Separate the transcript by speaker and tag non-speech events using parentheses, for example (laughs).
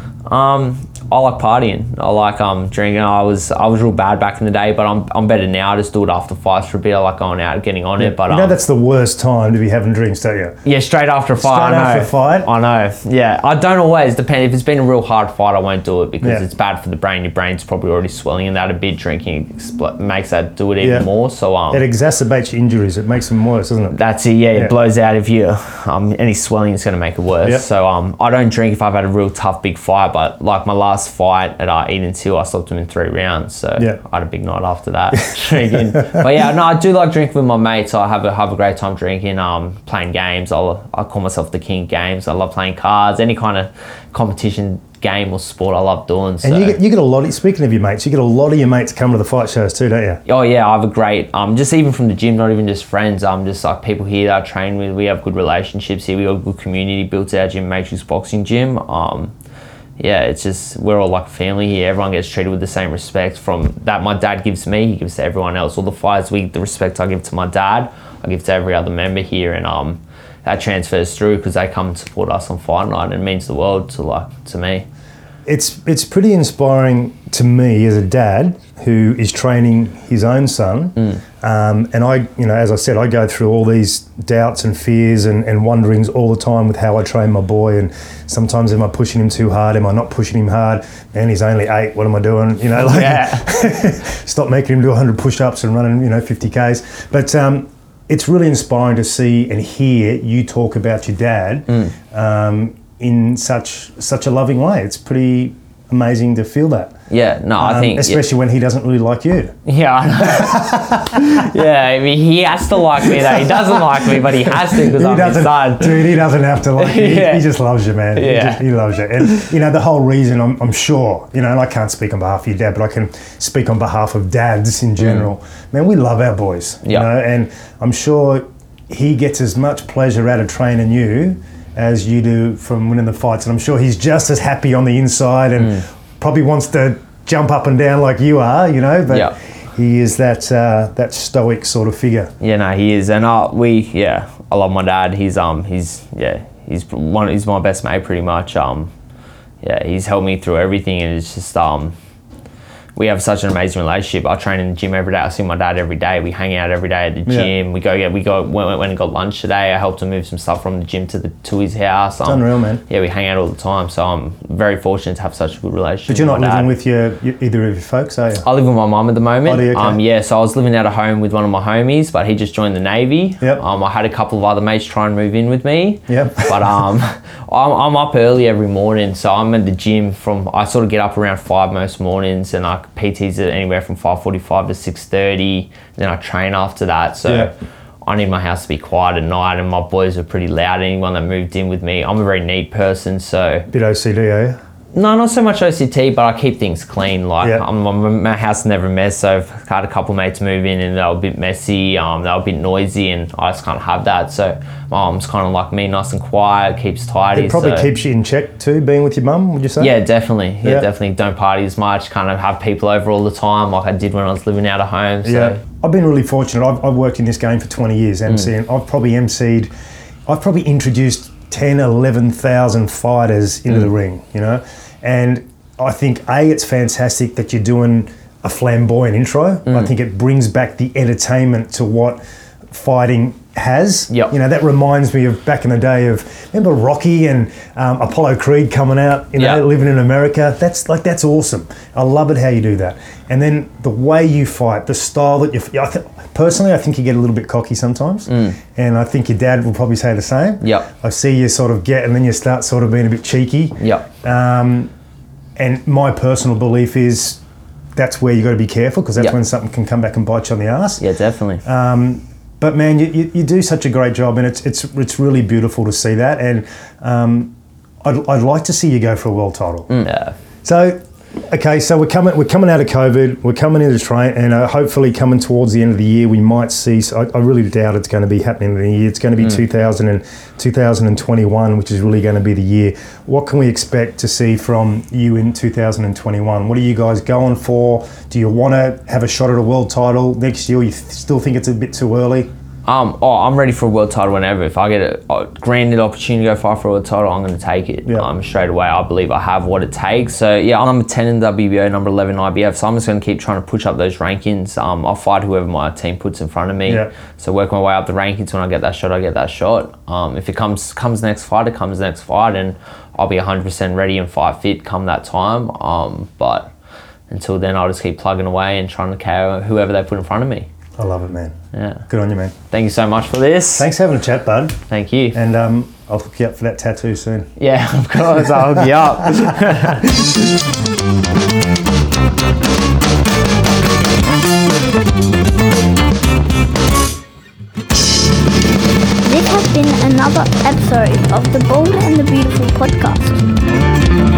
Speaker 1: Um, I like partying. I like um drinking. I was I was real bad back in the day, but I'm I'm better now. I just do it after fights for a bit. I like going out, and getting on it. But
Speaker 2: you know
Speaker 1: um,
Speaker 2: that's the worst time to be having drinks, don't you?
Speaker 1: yeah, straight after a fight.
Speaker 2: Straight
Speaker 1: I know.
Speaker 2: after a fight?
Speaker 1: I know. Yeah, I don't always depend. If it's been a real hard fight, I won't do it because
Speaker 2: Yeah.
Speaker 1: it's bad for the brain. Your brain's probably already swelling, and that a bit drinking expl- makes that do it even
Speaker 2: Yeah.
Speaker 1: more. So um,
Speaker 2: It exacerbates your injuries. It makes them worse, doesn't it?
Speaker 1: That's it. Yeah,
Speaker 2: Yeah.
Speaker 1: it blows out of you. Um, any swelling is going to make it worse.
Speaker 2: Yep.
Speaker 1: So um, I don't drink if I've had a real tough big fight. But like my last fight at uh, Eden Hill, I stopped him in three rounds. So
Speaker 2: Yeah.
Speaker 1: I had a big night
Speaker 2: (laughs)
Speaker 1: after that drinking. But yeah, no, I do like drinking with my mates. I have a have a great time drinking. Um, playing games. I I call myself the king of games. I love playing cards. Any kind of competition game or sport, I love doing. so.
Speaker 2: And you get you get a lot. Of, speaking of your mates, you get a lot of your mates come to the fight shows too, don't you?
Speaker 1: Oh yeah, I have a great um just even from the gym, not even just friends, um just like people here that I train with. We have good relationships here, we have a good community built at our gym, Matrix Boxing Gym. Um yeah, it's just we're all like family here. Everyone gets treated with the same respect from that my dad gives me, he gives to everyone else. All the fights we the respect I give to my dad, I give to every other member here and um that transfers through because they come and support us on fight night and it means the world to like to me.
Speaker 2: (laughs) It's it's pretty inspiring to me as a dad who is training his own son, um, and I you know as I said I go through all these doubts and fears and, and wonderings all the time with how I train my boy, and sometimes am I pushing him too hard? Am I not pushing him hard? And he's only eight. What am I doing? You know, (laughs) like stop making him do 100 push-ups and running you know 50 ks but um, it's really inspiring to see and hear you talk about your dad
Speaker 1: Mm.
Speaker 2: um, in such such a loving way it's pretty amazing to feel that
Speaker 1: Yeah, no, I
Speaker 2: Um,
Speaker 1: think yeah.
Speaker 2: especially when he doesn't really like you
Speaker 1: Yeah, I know. (laughs) yeah. I mean, he has to like me though. He doesn't like me, but he has to because
Speaker 2: he
Speaker 1: I'm his son.
Speaker 2: doesn't, dude he doesn't have to like you He-
Speaker 1: (laughs) Yeah.
Speaker 2: he just loves you man he,
Speaker 1: Yeah.
Speaker 2: just, he loves you and you know the whole reason I'm, I'm sure you know and I can't speak on behalf of your dad but I can speak on behalf of dads in general man we love our boys you
Speaker 1: Mm. Yeah.
Speaker 2: know and I'm sure he gets as much pleasure out of training you as you do from winning the fights and I'm sure he's just as happy on the inside and
Speaker 1: Mm.
Speaker 2: probably wants to jump up and down like you are you know but
Speaker 1: Yeah.
Speaker 2: he is that uh, that stoic sort of figure
Speaker 1: Yeah, no, he is, and uh, we, yeah, I love my dad. He's um, he's yeah, he's one, he's my best mate pretty much. Um, yeah, he's helped me through everything, and it's just um, we have such an amazing relationship. I train in the gym every day. I see my dad every day. We hang out every day at the
Speaker 2: Yeah.
Speaker 1: gym. We go get we go went, went, went and got lunch today. I helped him move some stuff from the gym to the to his house. Um,
Speaker 2: unreal, man.
Speaker 1: Yeah, we hang out all the time. So I'm very fortunate to have such a good relationship.
Speaker 2: but you're not
Speaker 1: my dad.
Speaker 2: living with your, your either of your folks are you
Speaker 1: I live with my mum at the moment.
Speaker 2: Oh, do you? Okay.
Speaker 1: Um, yeah, so I was living out of home with one of my homies, but he just joined the Navy.
Speaker 2: Yep.
Speaker 1: Um, I had a couple of other mates try and move in with me.
Speaker 2: Yep. (laughs)
Speaker 1: But um, I'm, I'm up early every morning, so I'm at the gym from. I sort of get up around five most mornings, and like PTs are anywhere from five forty-five to six thirty. Then I train after that, so.
Speaker 2: Yeah.
Speaker 1: I need my house to be quiet at night, and my boys are pretty loud. Anyone that moved in with me, I'm a very neat person, so
Speaker 2: bit OCD are you
Speaker 1: no, not so much OCT, but I keep things clean. Like
Speaker 2: Yeah.
Speaker 1: I'm, I'm- my house never mess. So I've had a couple mates move in and they were a bit messy. Um, they were a bit noisy, and I just can't have that. So my mum's kind of like me, nice and quiet, keeps tidy.
Speaker 2: It probably
Speaker 1: so-
Speaker 2: keeps you in check too, being with your mum, would you say?
Speaker 1: Yeah, definitely. Yeah,
Speaker 2: Yeah.
Speaker 1: definitely. Don't party as much. Kind of have people over all the time, like I did when I was living out of home. So. Mm.
Speaker 2: Yeah. I've been really fortunate. I've, I've worked in this game for 20 years, MCing. I've probably MC'd, I've probably introduced 10, 11,000 fighters into
Speaker 1: Mm.
Speaker 2: the ring, you know? And I think, A, it's fantastic that you're doing a flamboyant intro.
Speaker 1: Mm.
Speaker 2: I think it brings back the entertainment to what fighting has.
Speaker 1: Yep.
Speaker 2: You know, that reminds me of back in the day of, remember Rocky and um, Apollo Creed coming out, you know,
Speaker 1: Yeah.
Speaker 2: living in America. That's like that's awesome. I love it how you do that. And then the way you fight, the style that you. f- I th- personally, I think you get a little bit cocky sometimes,
Speaker 1: Mm.
Speaker 2: and I think your dad will probably say the same.
Speaker 1: Yep.
Speaker 2: I see you sort of get, and then you start sort of being a bit cheeky.
Speaker 1: Yep.
Speaker 2: Um, and my personal belief is that's where you got to be careful because that's
Speaker 1: Yep.
Speaker 2: when something can come back and bite you on the ass.
Speaker 1: Yeah, definitely.
Speaker 2: Um, But man, you, you, you do such a great job, and it's it's it's really beautiful to see that. And um, I'd, I'd like to see you go for a world title.
Speaker 1: yeah.
Speaker 2: So, okay, so we're coming we're coming out of COVID. We're coming into train, and uh, hopefully coming towards the end of the year, we might see. I, I really doubt it's going to be happening in the year. It's going to be 2000 and 2021, which is really going to be the year. What can we expect to see from you in 2021? What are you guys going for? Do you want to have a shot at a world title next year? You th- still think it's a bit too early?
Speaker 1: Um, oh, I'm ready for a world title whenever. If I get a, a granted opportunity to go fight for a world title, I'm going to take it.
Speaker 2: Yeah.
Speaker 1: Um, straight away, I believe I have what it takes. So yeah, I'm number ten in WBO, number eleven IBF. So I'm just going to keep trying to push up those rankings. Um, I'll fight whoever my team puts in front of me.
Speaker 2: Yeah.
Speaker 1: So work my way up the rankings. When I get that shot, I get that shot. Um, if it comes comes next fight, it comes next fight, and I'll be 100% ready and fight fit come that time. Um, but until then, I'll just keep plugging away and trying to KO whoever they put in front of me.
Speaker 2: I love it, man.
Speaker 1: Yeah.
Speaker 2: Good on you, man.
Speaker 1: Thank you so much for this.
Speaker 2: Thanks for having a chat, bud.
Speaker 1: Thank you.
Speaker 2: And um, I'll hook you up for that tattoo soon.
Speaker 1: Yeah, (laughs) of course. I'll hook you up.
Speaker 3: This has been another episode of the Bold and the Beautiful podcast.